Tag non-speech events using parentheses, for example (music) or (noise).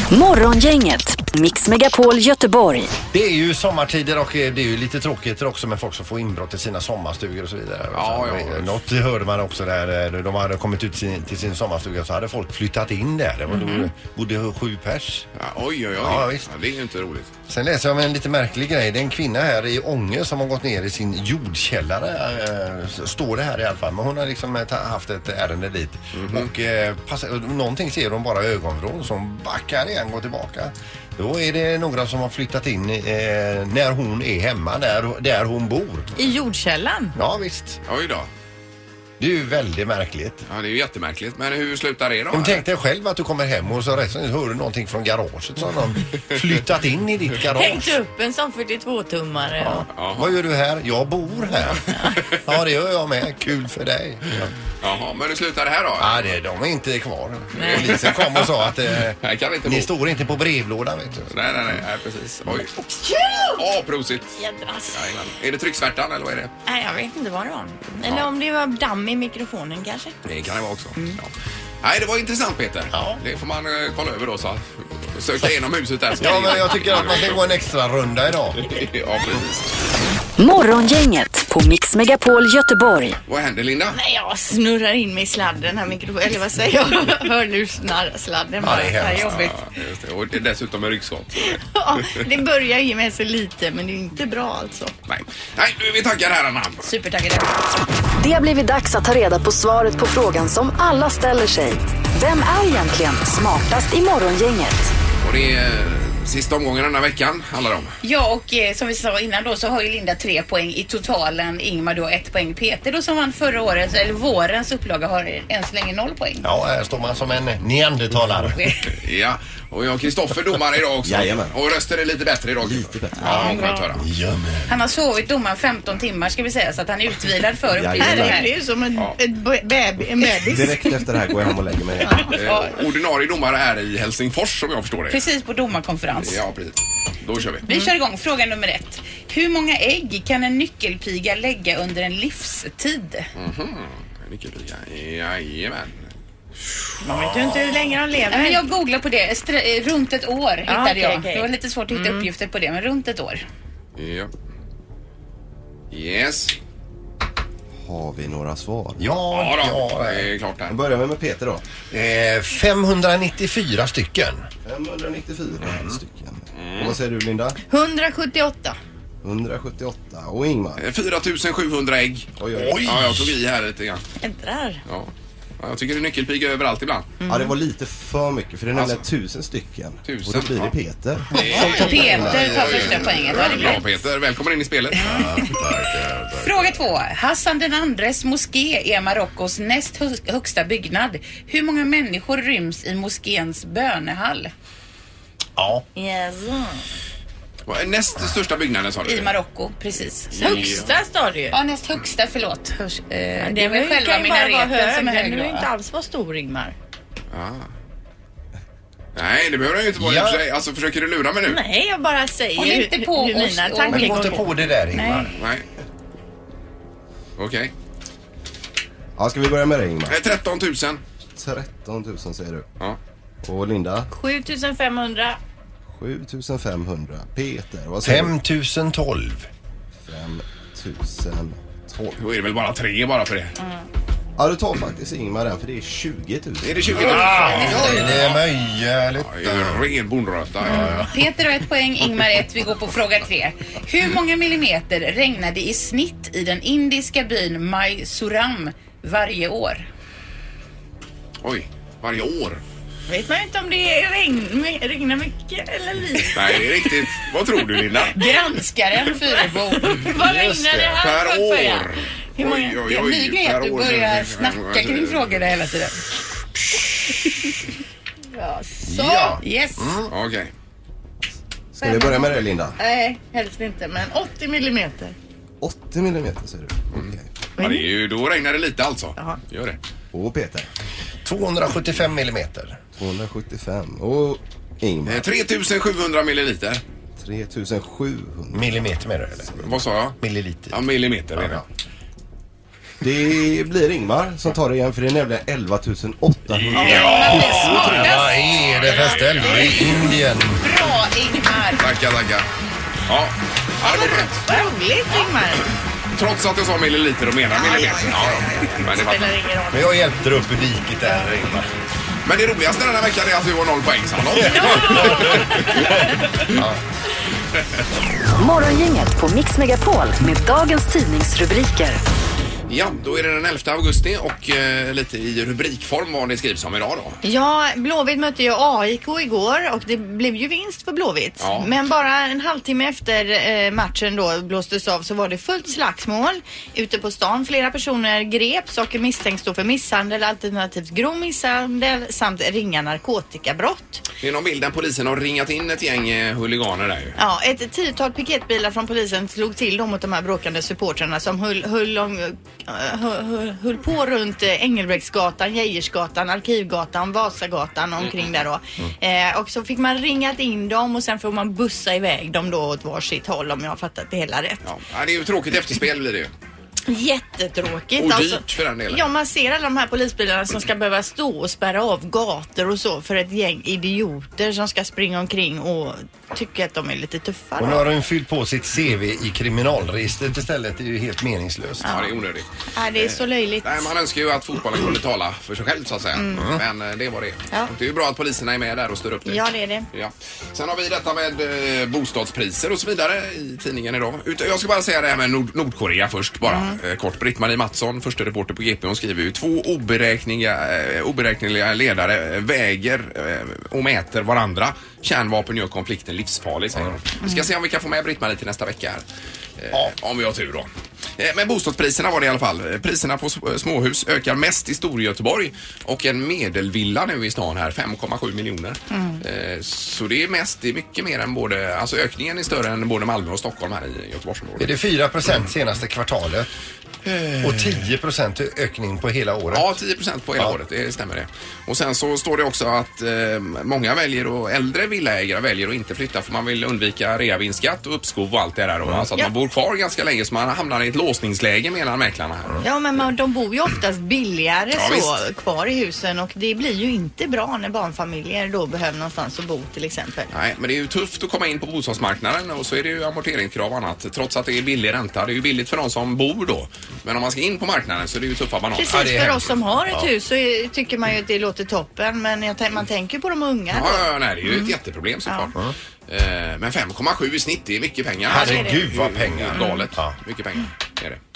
Morgongänget, Mix Megapol Göteborg. Det är ju sommartider och eh, det är ju lite tråkigt också med folk som får inbrott i sina sommarstugor och så vidare. Ja, Så, ja. eh, Något hörde man också där, eh, de hade kommit ut sin, till sin sommarstuga så hade folk flyttat in där. Det var då bodde sju pers. Mhm. Ja, oj, oj, oj. Ja, visst. Ja, det är ju inte roligt. Sen läser jag om en lite märklig grej. Det är en kvinna här i Ånge som har gått ner i sin jordkällare. eh, s- Står det här i alla fall. Men hon har liksom eh, ta- haft ett ärende dit. Mhm. Och eh, passa, och någonting ser hon bara i ögonvrån så hon backar igen, går tillbaka. Då är det några som har flyttat in eh, när hon är hemma, där, där hon bor. I jordkällan. Ja visst, Oj då. det är ju väldigt märkligt. Ja, det är ju jättemärkligt. Men hur slutar det då? Men tänk dig själv att du kommer hem och så resten hör du någonting från garaget som (laughs) någon flyttat in i ditt garage. Hängt upp en sån 42-tummare. Ja. Vad gör du här? Jag bor (laughs) här. ja, det gör jag med. Kul för dig. Jaha, men hur slutar det här då? Ja, det, de är inte kvar. Polisen kom och sa att eh, Här kan vi (laughs) inte bo. ni står inte på brevlådan, vet du. Nej, nej, nej, nej, precis. Oj. Åh, prosit. Jädras. Jajamän. Är det trycksvärtan eller vad är det? Nej, jag vet inte vad det var. Eller om det var damm i mikrofonen kanske. Det kan det vara också. Ja. Nej, det var intressant Peter. Ja. Det får man eh, kolla över då. Så. Söka igenom huset där. så- Ja, men jag tycker att man ska gå en extra runda idag. (laughs) ja, precis. Morgongänget på Mix Megapol Göteborg. Vad händer Linda? Nej, jag snurrar in mig i sladden här mikrofonen, eller vad säger jag? (laughs) Hörlursnar-sladden Ja, bara. det är det, här hemskt. jobbigt. Ja, just det. Och det är dessutom en ryggskott. (laughs) Ja, det börjar ge mig så lite men det är inte bra alltså. Nej. Nej, nu är vi taggade herrarna. Supertaggade. Det har blivit dags att ta reda på svaret på frågan som alla ställer sig. Vem är egentligen smartast i morgongänget? Och det är eh, sista omgången den här veckan handlar det om. Ja och eh, som vi sa innan då så har ju Linda tre poäng i totalen. Ingmar då ett poäng. Peter då som vann förra årets, eller vårens upplaga har än så länge noll poäng. Ja, här står man som en neandertalare. Ja, och jag Kristoffer domare idag också. Jajamän. Och röster är lite bättre idag. Lite bättre. Ja, skönt att höra. Jajamän. Han har sovit domaren 15 timmar ska vi säga så att han är utvilad för Jajamän. uppgiften Herregud, det här. är ju som en, en, bebis, en bebis. Direkt efter det här går jag hem och lägger mig. Eh, ordinarie domare är i Helsingfors som jag förstår det. Precis på domarkonferens. Ja, precis. Då kör vi. Vi kör igång fråga nummer ett. Hur många ägg kan en nyckelpiga lägga under en livstid? Nyckelpiga. Mhm. Jajamän. Man vet ju inte hur länge de Nej, men lever. Ah, jag googlade på det. Stra- eh, runt ett år hittade okej, jag. okej. Mm. Det var lite svårt att hitta uppgifter på det, men runt ett år. Ja. Yes. Har vi några svar? Ja, Ja, då. ja. det är klart där. Då börjar vi med Peter då. Eh, 594 stycken. 594 stycken. Och vad säger du Linda? 178. 178. Och Ingmar? 4700 ägg. Oj, oj, oj. Ja, jag tog i här lite grann. Ändrar. Ja. Ja, Jag tycker det är nyckelpiga överallt ibland. Ja, det var lite för mycket för det är nämligen Alltså. tusen stycken. Tusen, och då blir ja. det Peter. Peter tar första poängen. Ja, det är Mm. Bra bra. Peter, välkommen in i spelet. Fråga två. Hassan den andres moské är Marockos näst hö- högsta byggnad. Hur många människor ryms i moskéns bönehall Ja. Yes. Näst största byggnaden sa du? i Marocko? Precis. Högsta står det ju. Ja, näst högsta, förlåt. Hörs, eh, det Det är väl själva minareten som är Den hög behöver ju inte då. alls vara stor Ingmar. Ah. Nej, det behöver den ju inte vara i Ja. och för sig. Alltså, försöker du lura mig nu? Nej, jag bara säger Håll inte på hur oss mina och- Men tankar gå går. inte på. på det där Ingmar. Nej. Okej. Ja, ska vi börja med dig Ingmar? Eh, 13 000. 13 000 säger du. Ja. Och Linda? 7500. 7500. Peter, vad säger 5012. du? 5012. Då är det väl bara tre bara för det. Mm. Ja, du tar faktiskt Ingmar den för det är 20 000. Är det 20 000? Ja, Är Ah, det möjligt? det är ju ren bondröta. Ja, ja. Peter har ett poäng, Ingmar ett. Vi går på fråga tre. Hur många millimeter regnade i snitt i den indiska byn Mysuram varje år? Oj, varje år. Vet man ju inte om det regn, regnar mycket eller lite. (laughs) Nej, det är riktigt. Vad tror du Linda? (laughs) Granskaren Fyrebo. Mm. Vad regnar det här Per för, får jag? år. Hur många- Oj, Det oj, är en ny oj. grej att Per Alltså, du år. börjar snacka kring frågorna hela tiden. Så. Ja. Yes. Mm. Okej. Ska vi börja med dig Linda? Nej, helst inte. Men 80 millimeter. 80 millimeter säger du. Mm. Okej. Ja, det är ju, då regnar det lite alltså. Jaha. Gör det. Och Peter? 275 millimeter. 275. Och Eh, Ingmar? 3700 milliliter. 3700. Millimeter menar du eller? Vad sa jag? Milliliter. Ja, millimeter är det. Det blir Ingmar som tar det igen för det är nämligen 11 800. Vad är det för ställe i Indien? Bra Ingmar. Tackar, tackar. Ja. ja, det var skönt. Vad roligt Ingmar. Trots att jag sa milliliter och menar millimeter. Ja, ja. Men, det var... Spelar ingen roll. Men jag hjälpte dig upp i diket där Ingmar. Men det roligaste den här veckan är att vi har noll poäng sammanlagt. Morgongänget på Mix Megapol med dagens tidningsrubriker. Ja, då är det den 11 augusti och eh, lite i rubrikform vad det skrivs om idag då. Ja, Blåvitt mötte ju AIK igår och det blev ju vinst för Blåvitt. Ja. Men bara en halvtimme efter eh, matchen då blåstes av så var det fullt slagsmål ute på stan. Flera personer greps och misstänks då för misshandel alternativt grov misshandel samt ringa narkotikabrott. Det är någon bild där polisen har ringat in ett gäng eh, huliganer där ju. Ja, ett tiotal piketbilar från polisen slog till dem mot de här bråkande supportrarna som höll, höll, om, eh, höll, höll- höll på runt eh, Engelbrektsgatan, Geijersgatan, Arkivgatan, Vasagatan Mm. omkring där då. Eh, och så fick man ringat in dem och sen får man bussa iväg dem då åt varsitt håll om jag har fattat det hela rätt. Ja, ja, det är ju tråkigt efterspel blir det ju. Jättetråkigt. alltså. Och dyrt för den delen. Ja, man ser alla de här polisbilarna som ska behöva stå och spärra av gator och så för ett gäng idioter som ska springa omkring och tycka att de är lite tuffa. Och nu då. har hon fyllt på sitt CV i kriminalregistret istället. Det är ju helt meningslöst. Ja, det är onödigt. Nej, det är så löjligt. Nej, man önskar ju att fotbollen kunde tala för sig själv så att säga. Men eh, det var det. Mm. Ja. Det är ju bra att poliserna är med där och styr upp det. Ja, det är det. Ja. Sen har vi detta med eh, bostadspriser och så vidare i tidningen idag. Ut- Jag ska bara säga det här med Nord Nordkorea först bara. Eh, Kort. Britt-Marie Mattsson, första reporter på GP, hon skriver ju två oberäkneliga, eh, oberäkneliga ledare eh, väger eh, och mäter varandra. Kärnvapen gör konflikten livsfarlig, säger hon. Vi ska se om vi kan få med Britt-Marie till nästa vecka här. Eh, Om vi har tur då. Eh, Men bostadspriserna var det i alla fall. Eh, Priserna på s- eh, småhus ökar mest i Storgöteborg och en medelvilla nu i stan här, 5,7 miljoner. Eh, Så det är mest, det är mycket mer än både, alltså ökningen är större än både Malmö och Stockholm här i Är Göteborgsområdet. det 4 senaste kvartalet? Och 10 ökning på hela året? Ja, 10 procent på hela Ja. året, det stämmer det. Och sen så står det också att eh, många väljer och äldre villaägare väljer att inte flytta för man vill undvika reavinstskatt och uppskov och allt det där. då. Alltså Mm. att Ja. man bor kvar ganska länge så man hamnar i ett låsningsläge menar mäklarna här. Ja, men man, de bor ju oftast billigare Ja, så visst. kvar i husen och det blir ju inte bra när barnfamiljer då behöver någonstans att bo till exempel. Nej, men det är ju tufft att komma in på bostadsmarknaden och så är det ju amorteringskrav och annat trots att det är billig ränta. Det är ju billigt för de som bor då. Men om man ska in på marknaden så är det ju tuffa bananer. Precis, Ja, det är för hemskt. oss som har ett hus så är, tycker man ju att det låter toppen men jag, tän- man tänker på de unga Ja, då. ja, ja, nej, det är ju ett jätteproblem såklart. Eh, Men 5,7 i snitt, det är mycket pengar. Herregud Det är vad pengar. Galet. Ja. Mycket pengar är det.